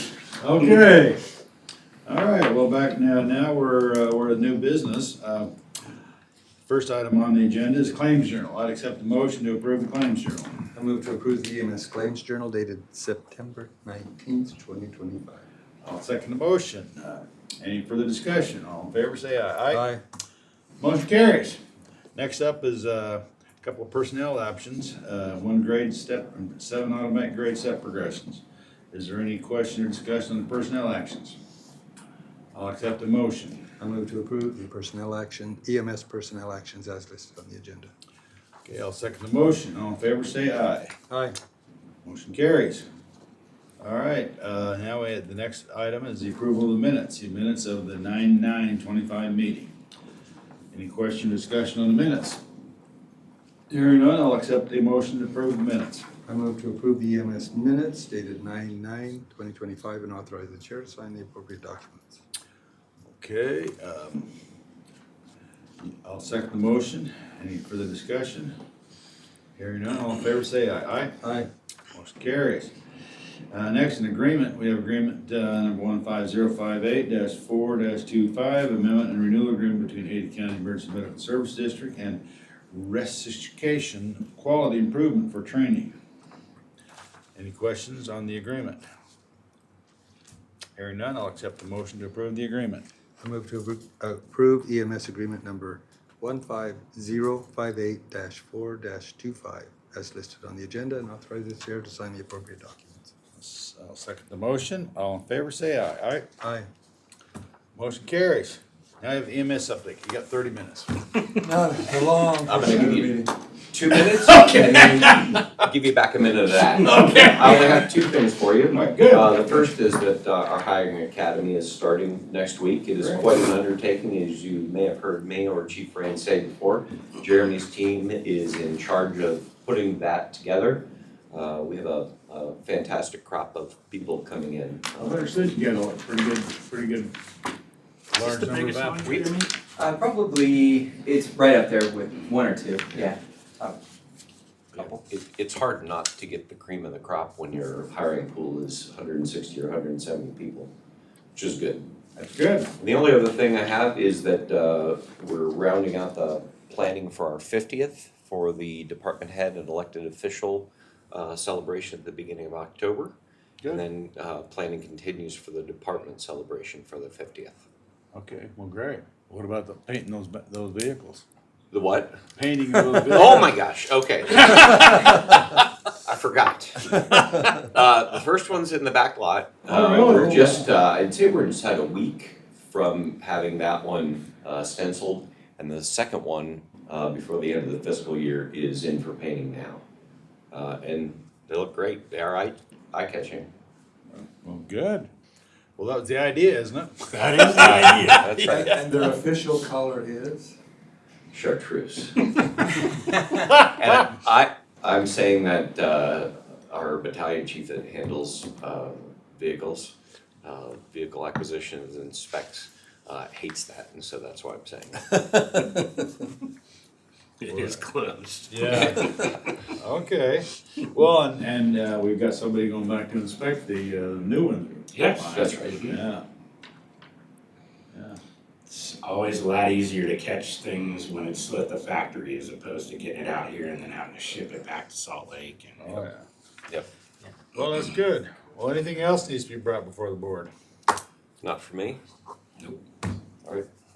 Okay, all right, well, back now, now we're, uh, we're at new business. Uh, First item on the agenda is claims journal. I'd accept the motion to approve the claims journal. I move to approve the EMS Claims Journal dated September nineteenth, twenty twenty-five. I'll second the motion. Uh, Any further discussion? All in favor, say aye. Aye. Motion carries. Next up is uh, a couple of personnel options, uh, one grade step, seven automatic grade step progressions. Is there any question or discussion on the personnel actions? I'll accept the motion. I move to approve the personnel action, EMS personnel actions as listed on the agenda. Okay, I'll second the motion. All in favor, say aye. Aye. Motion carries. All right, uh, now we, the next item is the approval of the minutes, the minutes of the nine-nine twenty-five meeting. Any question, or discussion on the minutes? Hearing none, I'll accept the motion to approve the minutes. I move to approve the EMS minutes dated nine nine, twenty twenty-five, and authorize the chair to sign the appropriate documents. Okay, um, I'll second the motion. Any further discussion? Hearing none, all in favor say aye. Aye? Aye. Motion carries. Uh, next, an agreement, we have agreement, uh, number one five zero five eight dash four dash two five, amendment and renewal agreement between Ada County Emergency Medical Service District and Resuscitation Quality Improvement for Training. Any questions on the agreement? Hearing none, I'll accept the motion to approve the agreement. I move to appro- approve EMS agreement number one five zero five eight four two five as listed on the agenda and authorize the chair to sign the appropriate documents. S- I'll second the motion. All in favor, say aye. Aye. Aye. Motion carries. Now I have the EMS update. You got thirty minutes. Not a long. I'm gonna give you two minutes, and then I'll give you back a minute of that. Okay. I only have two things for you. All right, good. Uh, the first is that uh, our hiring academy is starting next week. It is Great. quite an undertaking, as you may have heard me or Chief Rand say before. Jeremy's team is in charge of putting that together. Uh, we have a, a fantastic crop of people coming in. I understood you got a pretty good, pretty good. Is Large this the number of biggest one, applicants. Jeremy? Uh, probably it's right up there with one or two. Yeah. Couple. It, it's hard not to get the cream of the crop when your hiring pool is hundred and sixty or hundred and seventy people, which is good. That's good. The only other thing I have is that uh, we're rounding out the planning for our fiftieth for the department head and elected official uh, celebration at the beginning of October. Good. And then uh, planning continues for the department celebration for the fiftieth. Okay, well, great. What about the painting those, ba- those vehicles? The what? Painting those vehicles. Oh my gosh, okay. I forgot. Uh, the first one's in the back lot. Oh, Uh, really? We're just, uh, I'd say we're inside a week from having that one uh, stenciled. And the second one, uh, before the end of the fiscal year, is in for painting now. Uh, and they look great, they are eye, eye catching. Well, good. Well, that was the idea, isn't it? That is the idea. That's And right, and their official color is? chartreuse. And I, I'm saying that uh, our battalion chief that handles uh, vehicles, uh, vehicle acquisitions and specs, uh, hates that, and so that's why I'm saying. that. It is closed. Yeah. Okay. Well, and, and, uh, we've got somebody going back to inspect the, uh, new ones. Yes, That's right. Yeah. It's always a lot easier to catch things when it's at the factory as opposed to getting it out here and then having to ship it back to Salt Lake and. Oh, yeah. Yep. Well, that's good. Well, anything else needs to be brought before the board? Not for me.